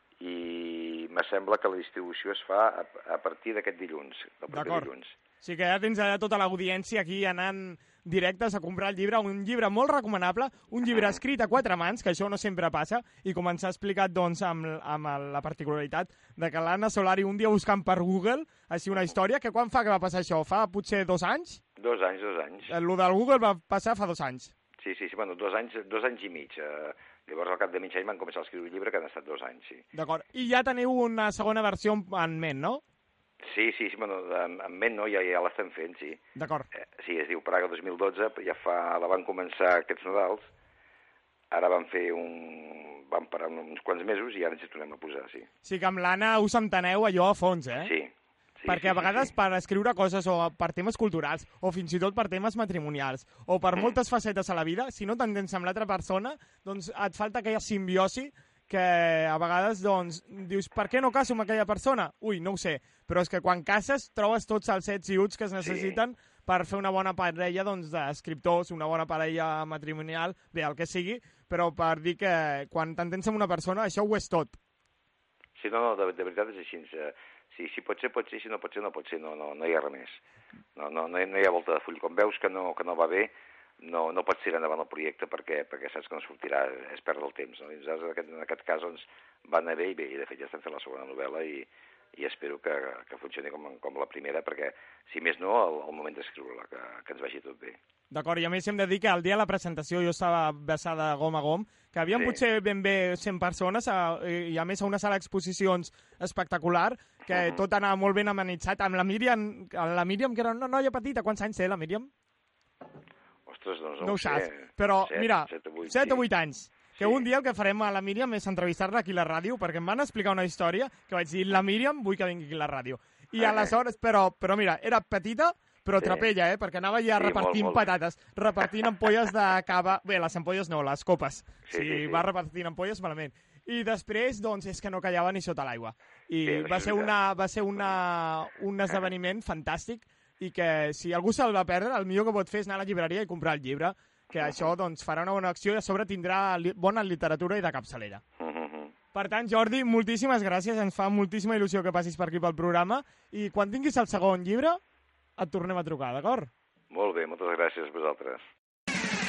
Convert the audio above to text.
i me sembla que la distribució es fa a, a partir d'aquest dilluns, del primer D'acord. dilluns. O sigui que ja tens allà tota l'audiència aquí anant directes a comprar el llibre, un llibre molt recomanable, un llibre escrit a quatre mans, que això no sempre passa, i començar a explicar doncs, amb, amb la particularitat de que l'Anna Solari un dia buscant per Google així una història, que quan fa que va passar això? Fa potser dos anys? Dos anys, dos anys. Eh, Lo del Google va passar fa dos anys. Sí, sí, sí, bueno, dos anys, dos anys i mig. Eh, llavors, al cap de mig any van començar a escriure un llibre que han estat dos anys, sí. D'acord. I ja teniu una segona versió en ment, no? Sí, sí, sí bueno, en, en ment no, ja, ja l'estem fent, sí. D'acord. Eh, sí, es diu Praga 2012, ja fa, la van començar aquests Nadals, ara van fer un... van parar uns quants mesos i ara ens hi tornem a posar, sí. O sigui que amb l'Anna us enteneu allò a fons, eh? Sí. sí Perquè sí, a vegades Sí, per escriure coses o per temes culturals o fins i tot per temes matrimonials o per Mm. moltes facetes a la vida, si no t'entens amb l'altra persona, doncs et falta aquella simbiosi que a vegades doncs, dius per què no caso amb aquella persona? Ui, no ho sé, però és que quan cases trobes tots els sets i uts que es necessiten sí. per fer una bona parella doncs, d'escriptors, una bona parella matrimonial, bé, el que sigui, però per dir que quan t'entens amb una persona això ho és tot. sí. sí no, no, de, de veritat és així. Eh, si, si pot ser, pot ser, si no pot ser, no pot ser, no, no, no hi ha res més. No, no, no, hi, no hi ha volta de full. Com veus que no, que no va bé, no, no pots tirar endavant el projecte perquè, perquè saps que no sortirà, és perdre el temps. No? I nosaltres, en aquest, en aquest cas, doncs, va anar bé i bé, i de fet ja estem fent la segona novel·la i, i espero que, que funcioni com, com la primera, perquè, si més no, al, al moment d'escriure-la, que, que ens vagi tot bé. D'acord, i a més hem de dir que el dia de la presentació jo estava vessada gom a gom, que havien Sí. sí. potser ben bé 100 persones a, i a més a una sala d'exposicions espectacular, que Mhm. tot anava molt ben amenitzat, amb la Míriam, amb la Míriam que era una noia petita, quants anys té la Míriam? Ostres, doncs, No, no, ho sé, saps, però set, mira, set o vuit, 7 o sí. 8 anys, que un dia el que farem a la Míriam és entrevistar-la aquí a la ràdio, perquè em van explicar una història que vaig dir, la Míriam vull que vingui aquí a la ràdio. I Ah. aleshores, però, però mira, era petita, però Sí. trapella, eh? perquè anava ja Sí, repartint molt, molt. patates, repartint ampolles de cava... Bé, les ampolles no, les copes. Sí, Sí, sí, sí. va repartint ampolles malament. I després, doncs, és que no callava ni sota l'aigua. I Bé, això va és ser, una, va ser una, un esdeveniment fantàstic i que si algú se'l va perdre, el millor que pot fer és anar a la llibreria i comprar el llibre, que això doncs, farà una bona acció i a sobre tindrà li bona literatura i de capçalera. Mhm. Per tant, Jordi, moltíssimes gràcies, ens fa moltíssima il·lusió que passis per aquí pel programa i quan tinguis el segon llibre et tornem a trucar, d'acord? Molt bé, moltes gràcies a vosaltres.